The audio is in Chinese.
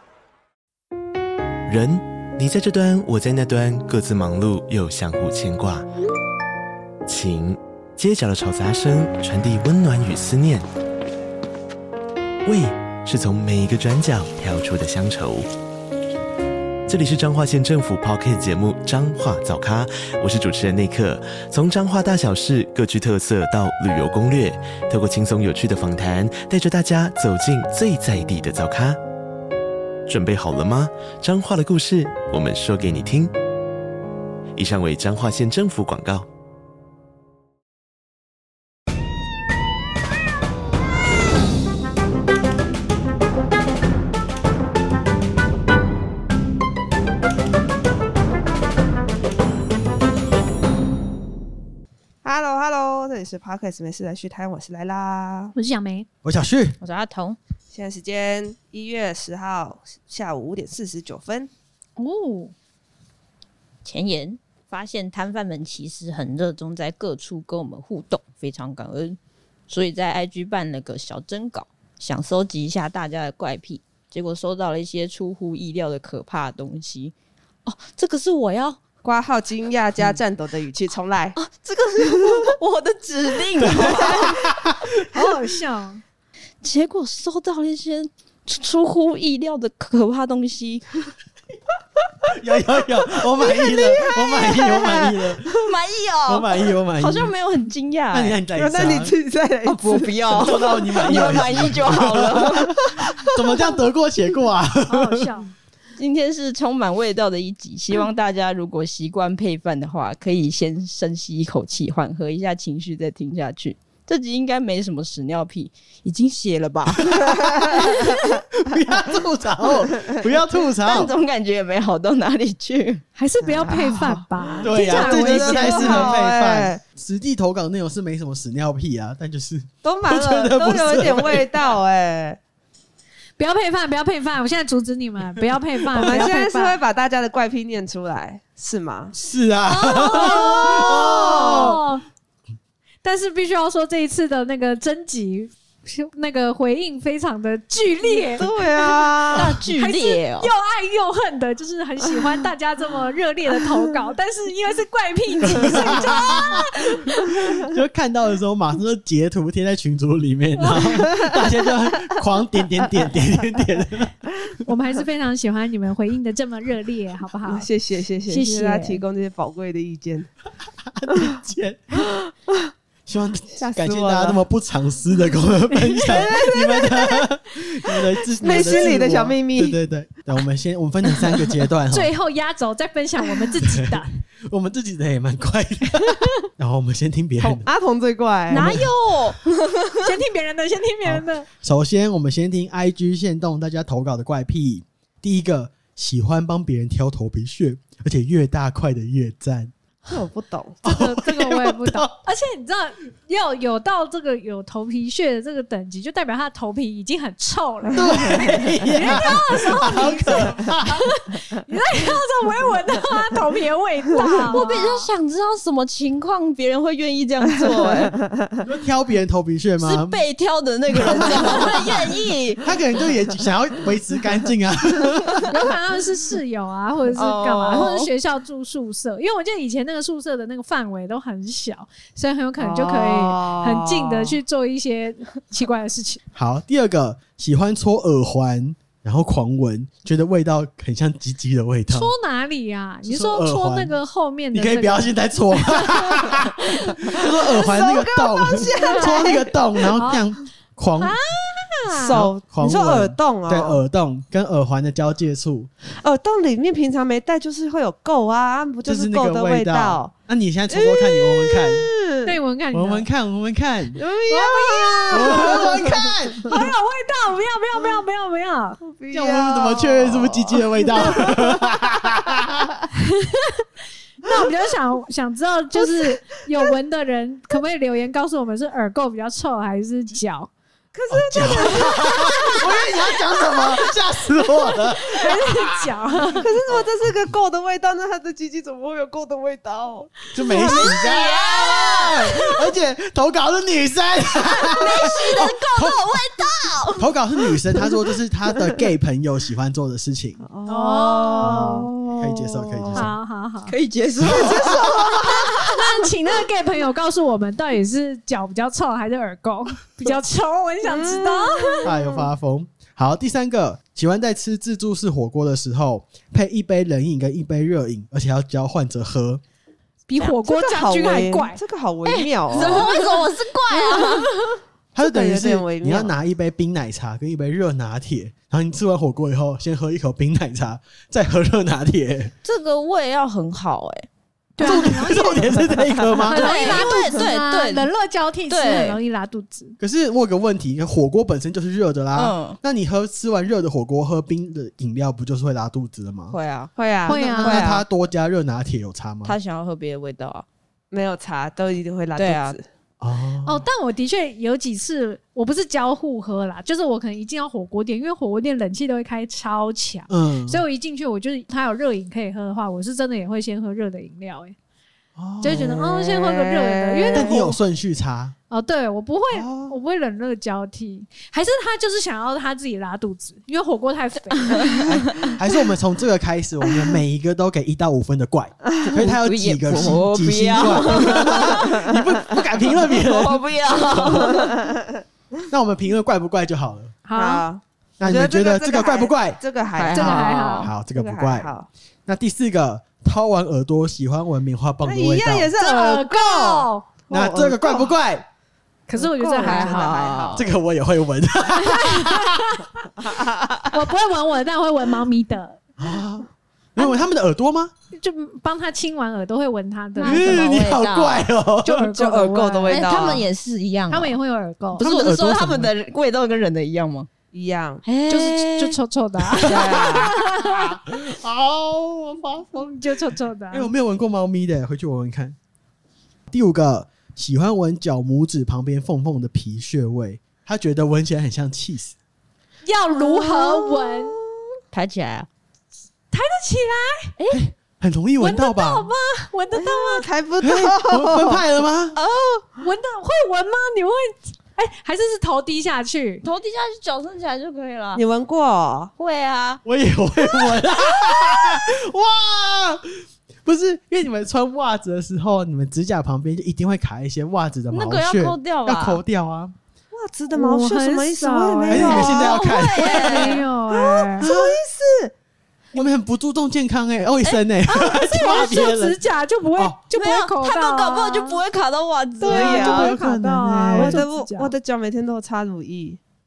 人，你在这端，我在那端，各自忙碌又相互牵挂。情，街角的吵杂声传递温暖与思念。味，是从每一个转角跳出的乡愁。这里是彰化县政府 p o c k t 节目《彰化早咖》，我是主持人内克。从彰化大小事各具特色到旅游攻略，透过轻松有趣的访谈，带着大家走进最在地的早咖。准备好了吗？彰化的故事，我们说给你听。以上为彰化县政府广告。 Hello Hello，这里是 Podcast 没事来续摊，我是来啦。我是小梅，我小旭，我找阿童现在时间一月十号下午五点四十九分。哦，前言，发现摊贩们其实很热衷在各处跟我们互动，非常感恩，所以在 IG 办了个小征稿，想收集一下大家的怪癖，结果收到了一些出乎意料的可怕的东西。哦，这个是我要，挂号惊讶加颤抖的语气，重来。 哦 这个是我的指令、啊，好好笑哦， 结果收到了一些出出乎意料的可怕东西， 有有有，我满意了，我满意，我满意了，满意我哦，满意，我满意。好像没有很惊讶、那你欸，那你再一次啊，己再来一次。 我不要，做到你满意你为们止，满意就好了。怎么这样得过且过啊？好好笑，今天是充满味道的一集，希望大家如果习惯配饭的话，可以先深吸一口气，缓和一下情绪，再听下去。这集应该没什么屎尿屁，已经写了吧？不要吐槽，不要吐槽但，总感觉也没好到哪里去。 还是不要配饭吧，对哎呀、听起这来很危险就是泰式的配好饭哎。实地投稿内容是没什么屎尿屁啊，但就是都满我觉了，得都不是有一点味 道哎、不要配饭，不要配饭，我现在阻止你们，不要配饭，我不们要现配在是会饭。把大家的怪癖念出来，是吗？是啊， 哦，但是必须要说，这一次的那个征集，是那个回应非常的剧烈。对啊，那剧烈哦又，爱又恨的，就是很喜欢大家这么热烈的投稿，但是因为是怪癖集，所以就就看到的时候马上就截图贴在群组里面，然后大家就狂点点点点点点。我们还是非常喜欢你们回应的这么热烈，好不好？嗯谢谢谢谢谢谢谢大家提供这些宝贵的意见。 见。希望吓死感谢我大家了那么不藏私的跟我们 分享你们的、你们的自内心里的你们自我小秘密对对对，对，我们先我们分成三个阶段哈，最后压轴再分享我们自己的，我们自己的也蛮 快的。然后我们先听别人的，阿童最怪、哪有？ 先听别人的，先听别人的。首先我们先听 IG 线动大家投稿的怪癖。第一个，喜欢帮别人挑头皮屑，而且越大块的越赞。 这我不懂。哦这个这个我也不懂懂，而且你知道，要有到这个有头皮屑的这个等级，就代表他的头皮已经很臭了。对呀，好可怕！你在看到这，我也闻到他头皮的味 道。啊我比较想知道什么情况别人会愿意这样做、哎，你说挑别人头皮屑是吗？被挑的那个人怎么会愿意？他可能就也想要维持干净啊。有可能他们是室友啊，或者是干嘛，哦或者是学校住宿舍，因为我记得以前那个宿舍的那个范围都很小，所以很有可能就可以很近的去做一些奇怪的事情。好，第二个喜欢搓耳环，然后狂闻，觉得味道很像鸡鸡的味道戳。哪里呀、啊？你是是说哦说耳戳那环个后面的、你那个？可以不要现在搓，就说耳环那个洞，搓那个洞，然后这样狂手，狂你说闻耳洞啊、哦对耳洞跟耳环的交界处，耳洞哦里面平常没戴，就是会有垢啊，不就是是那垢的个味道？。嗯那你现在搓搓看，你闻闻看，是，对，闻看你的，闻闻看，闻闻看，不哎要闻闻看，好有味道，不要不要不要不要不要！不这样我们怎么确认是不是鸡鸡的 味道？那我比较想想知道，就是有闻的人可不可以留言告诉我们是耳垢比较臭还是脚？哦脚 我以为你要讲什么，吓死我了！脚，可是如果这是个垢的味道，那它的鸡鸡怎么会有垢的味道？就没洗啊，而且投稿是女生，没洗的够有味道。投稿是女生，她说这是她的 gay 朋友喜欢做的事情， 哦可以接受可以接受好好好，可以 接受。那请那个 gay 朋友告诉我们，到底是脚比较臭还是耳垢比较臭？我很想知道。哎呦发疯。好，第三个，喜欢在吃自助式火锅的时候配一杯冷饮跟一杯热饮，而且要教患者喝。 比火锅这个将好军还微怪，这个好微妙怎哦。么？哎为什么我是怪啊？它就等于这个是有点微妙你要拿一杯冰奶茶跟一杯热拿铁，然后你吃完火锅以后，先喝一口冰奶茶，再喝热拿铁。这个胃要很好哎、对啊，很容易重点是这一颗吗很？容易拉肚子啊，对对对冷热交替吃对很容易拉肚子。可是我有个问题，火锅本身就是热的啦，嗯，那你喝吃完热的火锅，喝冰的饮料，不就是会拉肚子了吗？会啊，会啊，会那啊那它多加热拿铁有差吗？他想要喝别的味道啊。没有茶都一定会拉肚对啊子。哦哦，但我的确有几次，我不是交互喝啦，就是我可能一进到火锅店，因为火锅店冷气都会开超强，嗯所以我一进去，我就是它有热饮可以喝的话，我是真的也会先喝热的饮料、欸，哦就会觉得哦，先喝个热的，因为那但你有火顺序差哦，对我不会，哦我不会冷热交替，还是他就是想要他自己拉肚子，因为火锅太肥了，还是我们从这个开始，我们每一个都给一到五分的怪，所以它有几个星我几星我怪， 你不不敢评论别人，我不要，那我们评论怪不怪就好了。好，，那你们觉得这个怪不怪？这个还这个还好好，这这个不怪还。好。那第四个，掏完耳朵喜欢闻棉花棒那的味哎一道样，也是耳耳垢，垢，那这个怪不怪？可是我觉得这还真的好，还好。这个我也会闻我不会闻我的，但我会闻猫咪的，啊。 你有闻他们的耳朵吗？就帮他清完耳朵会闻他的那是什么嗯，你好味道怪哦。就耳就耳垢的味哎道啊他们也是一样啊，他们也会有耳垢不，是他我们的是说耳朵他们的味道跟人的一样吗？一样，哎就是就臭臭的、 啊，对啊哦，我发疯。就臭臭的、啊哎，我没有闻过猫咪的，回去闻闻看。第五个，喜欢闻脚拇指旁边缝缝的皮屑味，他觉得闻起来很像 cheese。要如何闻？抬起来啊，抬得起来，很容易闻到吧？闻得到吗？才不对，哎我们分派了吗？ 闻得会闻吗？你会？哎、还是是头低下去？头低下去，脚伸起来就可以了你。闻过哦？会啊，我也会闻、啊， 哇！不是，因为你们穿袜子的时候，你们指甲旁边就一定会卡一些袜子的毛那个要屑，抠掉吧？要抠掉啊！袜子的毛我屑很什么意思？少哎我也没有还是你们啊。现在要看？会没欸。有哎、什么意思？你们很不注重健康哎、卫生哎、 这骂我别做指人。甲就不会哦 就不没会有，口到、啊，他们搞不好就不会卡到袜子对而啊已就不啊。会卡到啊。有我可的做指甲我的脚每天都有擦乳液，